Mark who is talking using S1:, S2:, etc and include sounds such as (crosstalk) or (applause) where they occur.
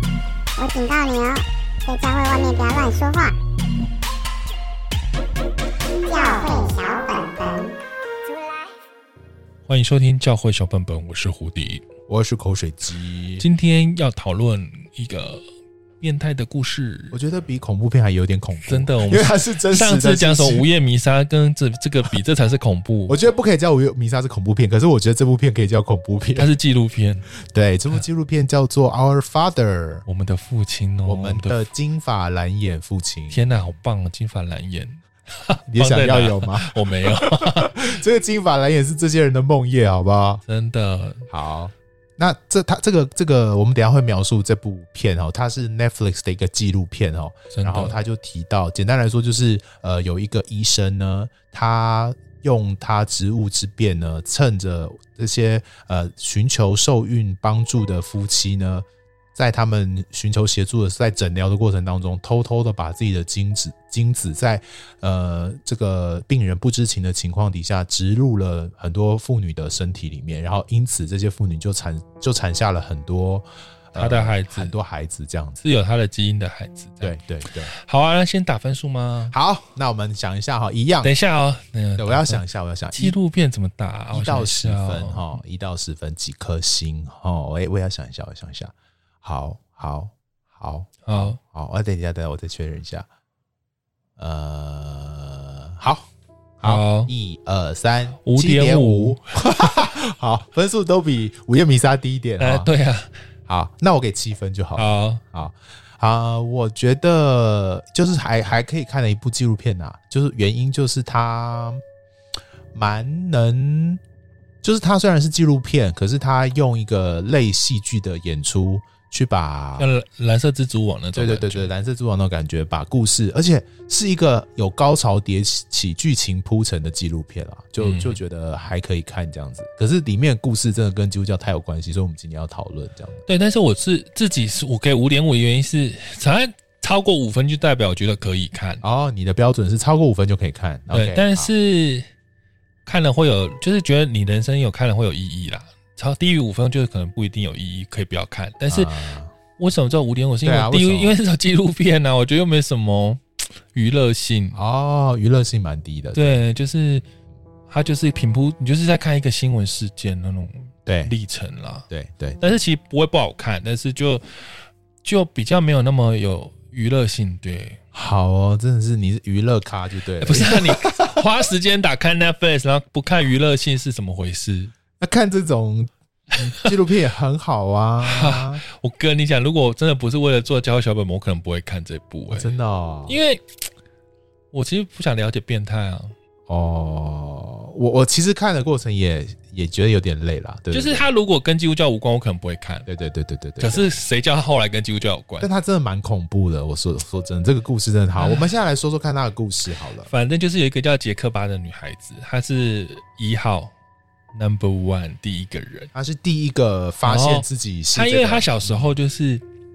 S1: 我警告你哦，在教会外面不要乱说话。教会小本本，出来。
S2: 欢迎收听教会小本本，我是胡迪。
S3: 我是口水鸡。
S2: 今天要讨论一个变态的故事
S3: 我，觉得比恐怖片还有点恐怖，
S2: 真的，我
S3: 因为
S2: 们
S3: 它是真实的。
S2: 上次讲什么
S3: 是不
S2: 午
S3: 是
S2: 夜弥撒，跟这这个比，这才是恐怖
S3: 我，觉得不可以叫《午夜弥撒》是恐怖片，可是我觉得这部片可以叫恐怖
S2: 它 (laughs)
S3: 片。
S2: 是纪录片，
S3: 对，这部纪录片叫做《Our Father》，
S2: 我们的父亲哦，
S3: 我们的金发蓝眼父亲。
S2: 天啊哪，好棒哦，金发蓝眼，
S3: 你也想要有吗？ (laughs)
S2: 我没有，
S3: 这个金发蓝眼是这些人的梦魇，好
S2: (laughs)
S3: 不好？
S2: 真的，
S3: 好，那这他这个这个，我们等一下会描述这部片哦，它是 Netflix 的一个纪录片哦。
S2: 真
S3: 然后
S2: 的，
S3: 他就提到，简单来说就是，呃，有一个医生呢，他用他职务之便呢，趁着这些呃寻求受孕帮助的夫妻呢，在他们寻求协助的在诊疗的过程当中，偷偷的把自己的精子精子在呃这个病人不知情的情况底下植入了很多妇女的身体里面，然后因此这些妇女就产就产下了很多。呃
S2: 他的孩子
S3: 很多孩子这样子，
S2: 是有他的基因的孩子，这样
S3: 对，对对。
S2: 好啊，那先打分数吗？
S3: 好，那我们想一下哈，一样
S2: 等。一下哦，嗯
S3: 对，我要想一下，我要想
S2: 纪录片怎么打啊，
S3: 一一
S2: 我想
S3: 到十
S2: 下哦
S3: 分哈，一到十分几颗星哈，我也我也要想一下，我想一下。好，好，好，
S2: 好，
S3: 好，我等一下，等一下，我再确认一下。呃，好，
S2: 好
S3: 一二三，
S2: (laughs) 5.5
S3: 7.5好，分数都比午夜弥撒低一点
S2: 哎，
S3: 哈。
S2: 对啊，
S3: 好，那我给七分就好了。
S2: 好，
S3: 好啊、我觉得就是还还可以看的一部纪录片啊，就是原因就是它蛮能，就是它虽然是纪录片，可是它用一个类戏剧的演出去把
S2: 像蓝色蜘蛛网那种，
S3: 对对对对，，蓝色蛛网那种感觉，把故事，而且是一个有高潮迭起、剧情铺陈的纪录片啊，就
S2: 嗯
S3: 就觉得还可以看这样子。可是里面的故事真的跟基督教太有关系，所以我们今天要讨论这样子。
S2: 对，但是我是自己是我给五点五的原因是，常常超过五分就代表我觉得可以看，
S3: 哦，你的标准是超过五分就可以看，
S2: 对
S3: OK，，
S2: 但
S3: 好
S2: 是看了会有，就是觉得你人生有看了会有意义啦。超低于五分就是可能不一定有意义，可以不要看。但是
S3: 啊
S2: 为什么叫五点五？是因为
S3: 对啊
S2: 低
S3: 为
S2: 于，
S3: 什么
S2: 因为这种纪录片啊呢、我觉得又没什么娱乐性。
S3: 哦，娱乐性蛮低的，
S2: 对，就是它就是平铺，你就是在看一个新闻事件那种
S3: 对
S2: 历程啦。
S3: 对对
S2: 但是其实不会不好看，但是就就比较没有那么有娱乐性。对，
S3: 好哦，真的是你是娱乐咖就对了，
S2: 不是、啊、你花时间打开 Netflix，然后不看娱乐性是怎么回事？
S3: 那看这种嗯纪录片也很好啊，
S2: (laughs) 我跟你讲，如果我真的不是为了做教小本本，我可能不会看这部、欸。
S3: 真的、哦，
S2: 因为我其实不想了解变态啊，
S3: 哦，我我其实看的过程也也觉得有点累啦，对，
S2: 就是他如果跟基督教无关，我可能不会看。
S3: 对对对对对对
S2: 可
S3: 对。
S2: 是谁叫他后来跟基督教有关
S3: 但？他真的蛮恐怖的，我说说真的，这个故事真的好。
S2: 嗯
S3: 我们现在来说说看他的故事好了。
S2: 反正就是有一个叫杰克巴的女孩子，她是一号 number one 第一个人。
S3: 他是第一个发
S2: 然后
S3: 现自己是、这
S2: 她
S3: 个，
S2: 哦
S3: 啊
S2: 因为她小时候就是